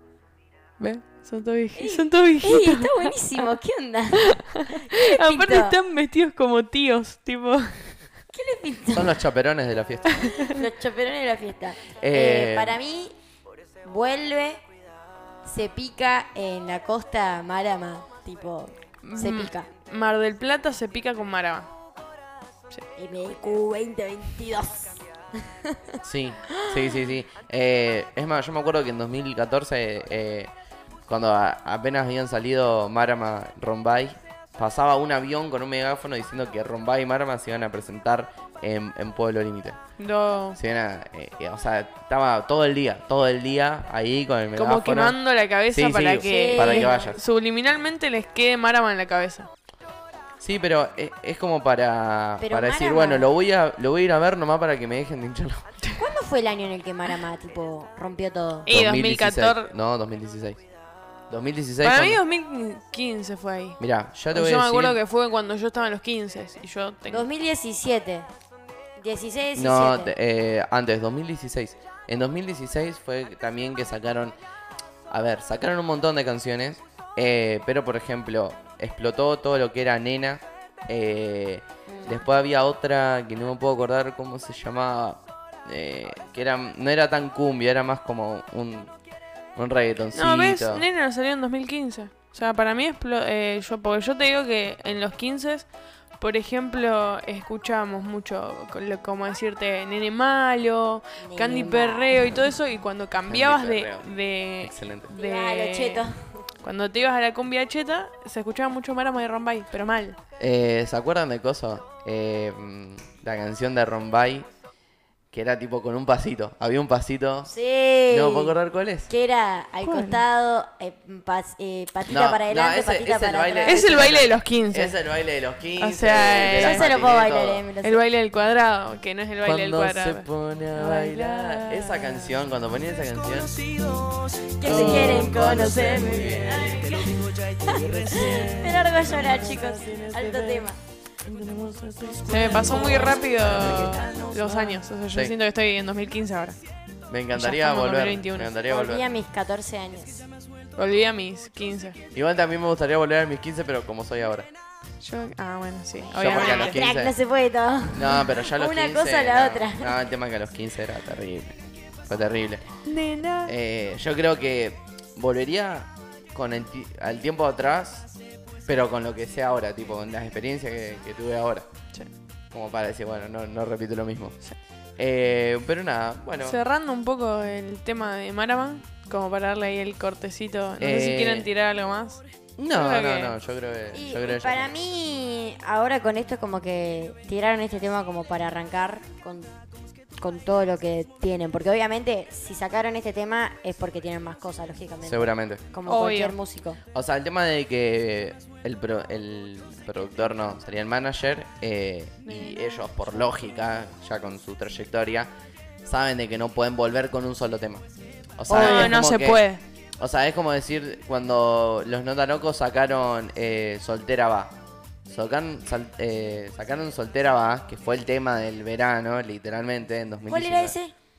¿Ven? Son todos viejitos. Son todos viejitos. Ey, está buenísimo. ¿Qué onda? Aparte distinto. están vestidos como tíos, tipo. Son los chaperones de la fiesta. Los choperones de la fiesta. Eh, Eh, para mí, vuelve, se pica en la costa Marama. Tipo, se Mm. pica. Mar del Plata se pica con Maraba. MQ 2022. Sí, sí, sí, sí. Eh, es más, yo me acuerdo que en 2014, eh, cuando a- apenas habían salido Marama Rombay, pasaba un avión con un megáfono diciendo que Rombay y Marama se iban a presentar en, en Pueblo Límite. No. Se iban a- eh, eh, o sea, estaba todo el día, todo el día ahí con el megáfono. Como quemando la cabeza Sí, para sí, que para que Sí. vayas. subliminalmente les quede Maraba en la cabeza. Sí, pero es, es como para, Pero para decir, Marama- bueno, lo voy a lo voy a ir a ver nomás para que me dejen de hinchar. los- ¿Cuándo fue el año en el que Marama, tipo, rompió todo? Y 2016. 2014. No, 2016. 2016. Para son- mí 2015 fue ahí. Mirá, ya te Yo voy me a decir. acuerdo que fue cuando yo estaba en los 15 y yo tengo... 2017. 16, 17. No, te- eh, antes, 2016. En 2016 fue también que sacaron. A ver, sacaron un montón de canciones. eh, pero por ejemplo, explotó todo lo que era Nena. eh, después había otra que no me puedo acordar cómo se llamaba. eh, que era, no era tan cumbia, era más como un, un reggaetoncito. No, ves, Nena salió en 2015. O sea, para mí es... yo, porque yo te digo que en los 15, por ejemplo, escuchábamos mucho, co- lo- como decirte, Nene Malo, Nene Candy Malo. Perreo y todo eso, y cuando cambiabas de... Perreo. de Excelente. de- Ah, lo cheto. Cuando te ibas a la cumbia cheta, se escuchaba mucho Marama y Rombay, pero mal. Eh, ¿Se acuerdan de Coso? Eh, mm, la canción de Rombay, que era tipo con un pasito. Había un pasito. Sí. No, ¿puedo acordar cuál es? Que era al ¿Cuál? costado, eh, pas- eh, patita No, para no, adelante, ese- patita ese para el baile- atrás. Es el baile de los 15. Es el baile de los 15. O sea, de la Yo se lo puedo matiné, todo. bailar, eh, me lo sé. El baile del cuadrado, que no es el baile del Cuando se cuadrado. pone a bailar. Esa canción, cuando ponía esa canción. Que Oh, se quieren conocer muy bien. Me largo a llorar, chicos. Alto tema. Se me pasó muy rápido los Ah. años. O sea, yo Sí. siento que estoy en 2015 ahora. Me Ya encantaría estamos en volver. 2021. Me encantaría Volví a volver. mis 14 años. Volví a mis 15. Igual también me gustaría volver a mis 15, pero como soy ahora. Yo, ah, bueno, sí. volví a los Ah, 15. crack, no se puede todo. No, pero ya a los Una 15. cosa a la no. otra. No, el tema es que a los 15 era terrible. Fue terrible. Nena. Eh, yo creo que volvería con el ti- al tiempo atrás, pero con lo que sé ahora, tipo con las experiencias que, que tuve ahora. Sí. Como para decir, bueno, no, no repito lo mismo. Eh, pero nada, bueno. Cerrando un poco el tema de Maraman, como para darle ahí el cortecito. No sé si Eh, quieren tirar algo más. No, creo no, que- no, yo creo que... Y yo creo que ya para fue. mí, ahora con esto es como que tiraron este tema como para arrancar con, con todo lo que tienen. Porque obviamente, si sacaron este tema es porque tienen más cosas, lógicamente. Seguramente. Como Obvio. cualquier músico. O sea, el tema de que el, pro- el productor no, sería el manager, eh, y ellos por lógica, ya con su trayectoria, saben de que no pueden volver con un solo tema. O sea, No, es Oh, no como se que- puede. O sea, es como decir cuando los Nota Locos sacaron eh, Soltera Va. Sacan- sal- eh, sacaron Soltera Va, que fue el tema del verano, literalmente, en 2019. ¿Cuál era ese?